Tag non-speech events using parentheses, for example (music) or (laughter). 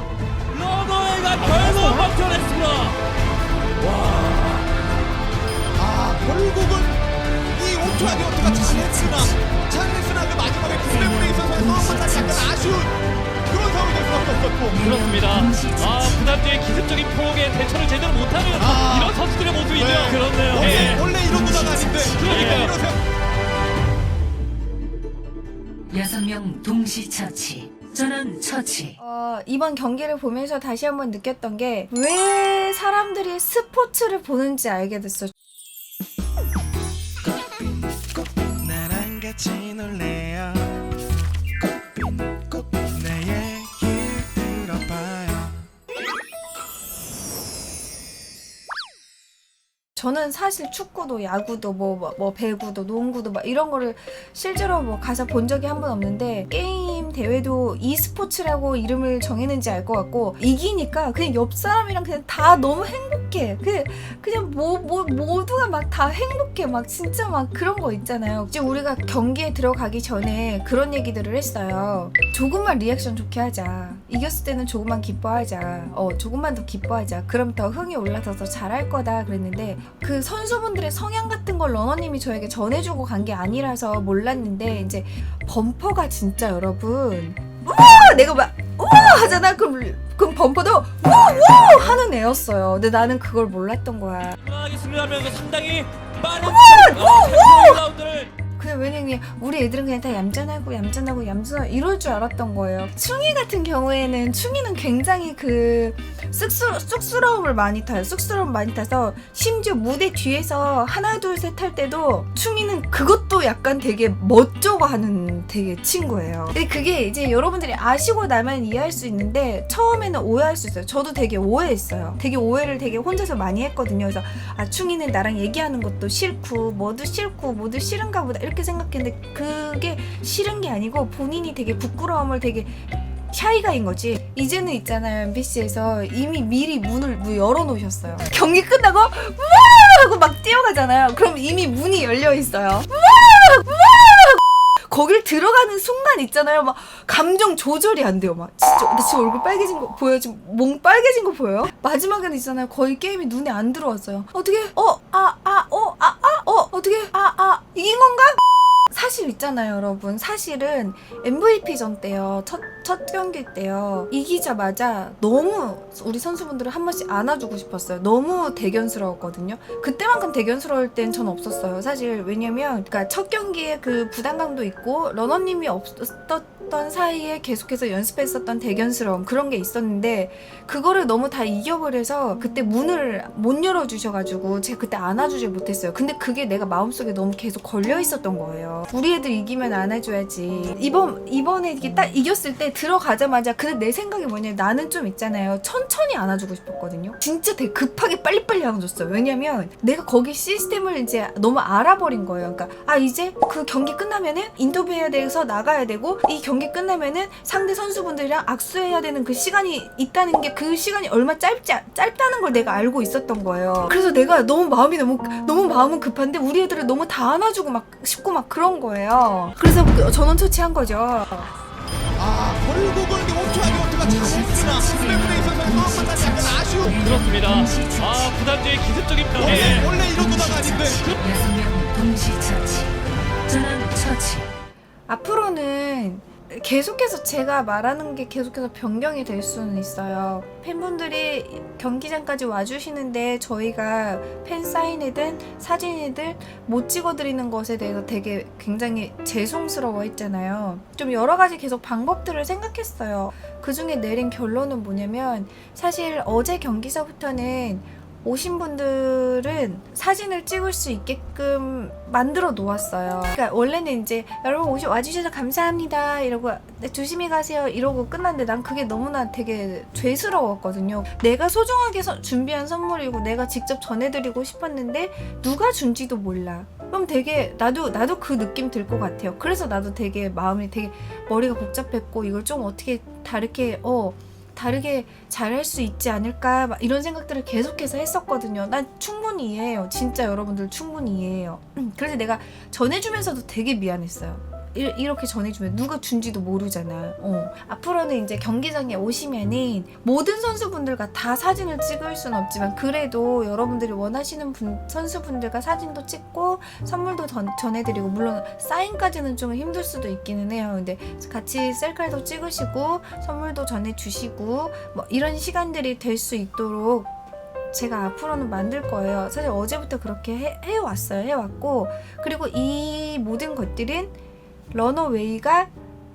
러너웨이가 결국 막혀냈습니다. 아 결국은 이 오투 아디오트가 잘했으나 잘했으나 그 마지막에 구레문에 있어서의 싸움은 사실 약간 아쉬운 그런 상황이 될 수밖에 없었고 그렇습니다. 아 부담주의 기습적인 포격에 대처를 제대로 못하는 아. 이런 선 5명 동시 처치. 저는 처치. 어, 이번 경기를 보면서 다시 한번 느꼈던 게 왜 사람들이 스포츠를 보는지 알게 됐어. 나랑 같이 놀래요 저는 사실 축구도 야구도 뭐, 뭐, 뭐 배구도 농구도 막 이런 거를 실제로 뭐 가서 본 적이 한 번 없는데 게임 대회도 e스포츠라고 이름을 정했는지 알 것 같고 이기니까 그냥 옆 사람이랑 그냥 다 너무 행복 해. 그 그냥 뭐, 뭐 모두가 막 다 행복해. 막 진짜 막 그런 거 있잖아요. 이제 우리가 경기에 들어가기 전에 그런 얘기들을 했어요. 조금만 리액션 좋게 하자. 이겼을 때는 조금만 기뻐하자. 어, 조금만 더 기뻐하자. 그럼 더 흥이 올라서 더 잘할 거다. 그랬는데 그 선수분들의 성향 같은 걸 러너님이 저에게 전해주고 간 게 아니라서 몰랐는데 이제 범퍼가 진짜 여러분 우와 내가 막 우와 하잖아 그럼 그럼 범퍼도 우우 하는 애였어요. 근데 나는 그걸 몰랐던 거야. 하게 승리하면서 상당히 많은 어, 라운드를 그냥 왜냐면 우리 애들은 그냥 다 얌전하고 얌전하고 얌전하고 이럴 줄 알았던 거예요. 충이 같은 경우에는 충이는 굉장히 그 쑥스, 쑥스러움을 많이 타요. 쑥스러움 많이 타서 심지어 무대 뒤에서 하나 둘 셋 할 때도 충이는 그것도 약간 되게 멋져고 하는 되게 친구예요. 근데 그게 이제 여러분들이 아시고 나면 이해할 수 있는데 처음에는 오해할 수 있어요. 저도 되게 오해했어요. 되게 오해를 되게 혼자서 많이 했거든요. 그래서 아 충이는 나랑 얘기하는 것도 싫고 뭐도 싫고 뭐도 싫은가 보다 이렇게 생각했는데 그게 싫은 게 아니고 본인이 되게 부끄러움을 되게 샤이가인 거지. 이제는 있잖아요 MBC에서 이미 미리 문을 문 열어놓으셨어요. 경기 끝나고 우와 하고 막 뛰어가잖아요. 그럼 이미 문이 열려 있어요. 우와 우와 거길 들어가는 순간 있잖아요. 막 감정 조절이 안 돼요. 막 진짜 나 지금 얼굴 빨개진 거 보여요? 지금 몽 빨개진 거 보여요? 마지막에는 있잖아요. 거의 게임이 눈에 안 들어왔어요. 어떻게? 어, 아, 아, 어, 아, 아, 어, 어떻게? 아, 아, 이긴 건가? 사실 있잖아요, 여러분. 사실은 MVP 전 때요. 첫, 첫 경기 때요. 이기자마자 너무 우리 선수분들을 한 번씩 안아주고 싶었어요. 너무 대견스러웠거든요. 그때만큼 대견스러울 땐 전 없었어요. 사실 왜냐면 그러니까 첫 경기에 그 부담감도 있고 러너님이 없었던 사이에 계속해서 연습했었던 대견스러움 그런 게 있었는데 그거를 너무 다 이겨버려서 그때 문을 못 열어주셔가지고 제가 그때 안아주질 못했어요. 근데 그게 내가 마음속에 너무 계속 걸려 있었던 거예요. 우리 애들 이기면 안아줘야지. 이번 이번에 이게 딱 이겼을 때 들어가자마자 근데 내 생각이 뭐냐 나는 좀 있잖아요. 천천히 안아주고 싶었거든요. 진짜 되게 급하게 빨리빨리 안아줬어요. 왜냐면 내가 거기 시스템을 이제 너무 알아버린 거예요. 그러니까 아 이제 그 경기 끝나면은 인터뷰해야 돼서 나가야 되고 이 경기 끝나면은 상대 선수분들이랑 악수해야 되는 그 시간이 있다는 게 그 시간이 얼마 짧지 짧다는 걸 내가 알고 있었던 거예요. 그래서 내가 너무 마음이 너무 너무 마음은 급한데 우리 애들을 너무 다 안아주고 막 싶고 막 그런 거예요. 그래서 그 전원 처치한 거죠. 아 결국은 이 오투 아디오트가 잘했으나 구레문에 있어서의 싸움은 사실 약간 아쉬운 그렇습니다. 아 부담주의 기습적인 원래, 포격에 원래 이런 누나가 아닌데 동시 처치. 전원 처치. 앞으로는 계속해서 제가 말하는 게 계속해서 변경이 될 수는 있어요. 팬분들이 경기장까지 와주시는데 저희가 팬 사인회든 사진이든 못 찍어드리는 것에 대해서 되게 굉장히 죄송스러워 했잖아요. 좀 여러 가지 계속 방법들을 생각했어요. 그 중에 내린 결론은 뭐냐면 사실 어제 경기서부터는 오신 분들은 사진을 찍을 수 있게끔 만들어 놓았어요. 그러니까 원래는 이제 여러분 오시 와주셔서 감사합니다 이러고 네, 조심히 가세요 이러고 끝났는데 난 그게 너무나 되게 죄스러웠거든요. 내가 소중하게 서- 준비한 선물이고 내가 직접 전해드리고 싶었는데 누가 준지도 몰라. 그럼 되게 나도 나도 그 느낌 들 것 같아요. 그래서 나도 되게 마음이 되게 머리가 복잡했고 이걸 좀 어떻게 다르게 어 다르게 잘할 수 있지 않을까 막 이런 생각들을 계속해서 했었거든요. 난 충분히 이해해요. 진짜 여러분들 충분히 이해해요. 음, (clears throat) 그래서 내가 전해주면서도 되게 미안했어요. 이- 이렇게 전해주면 누가 준지도 모르잖아. 어. 앞으로는 이제 경기장에 오시면은 모든 선수분들과 다 사진을 찍을 순 없지만 그래도 여러분들이 원하시는 분, 선수분들과 사진도 찍고 선물도 전, 전해드리고 물론 사인까지는 좀 힘들 수도 있기는 해요. 근데 같이 셀카도 찍으시고 선물도 전해주시고 뭐 이런 시간들이 될 수 있도록 제가 앞으로는 만들 거예요. 사실 어제부터 그렇게 해, 해왔어요. 해왔고 그리고 이 모든 것들은 러너웨이가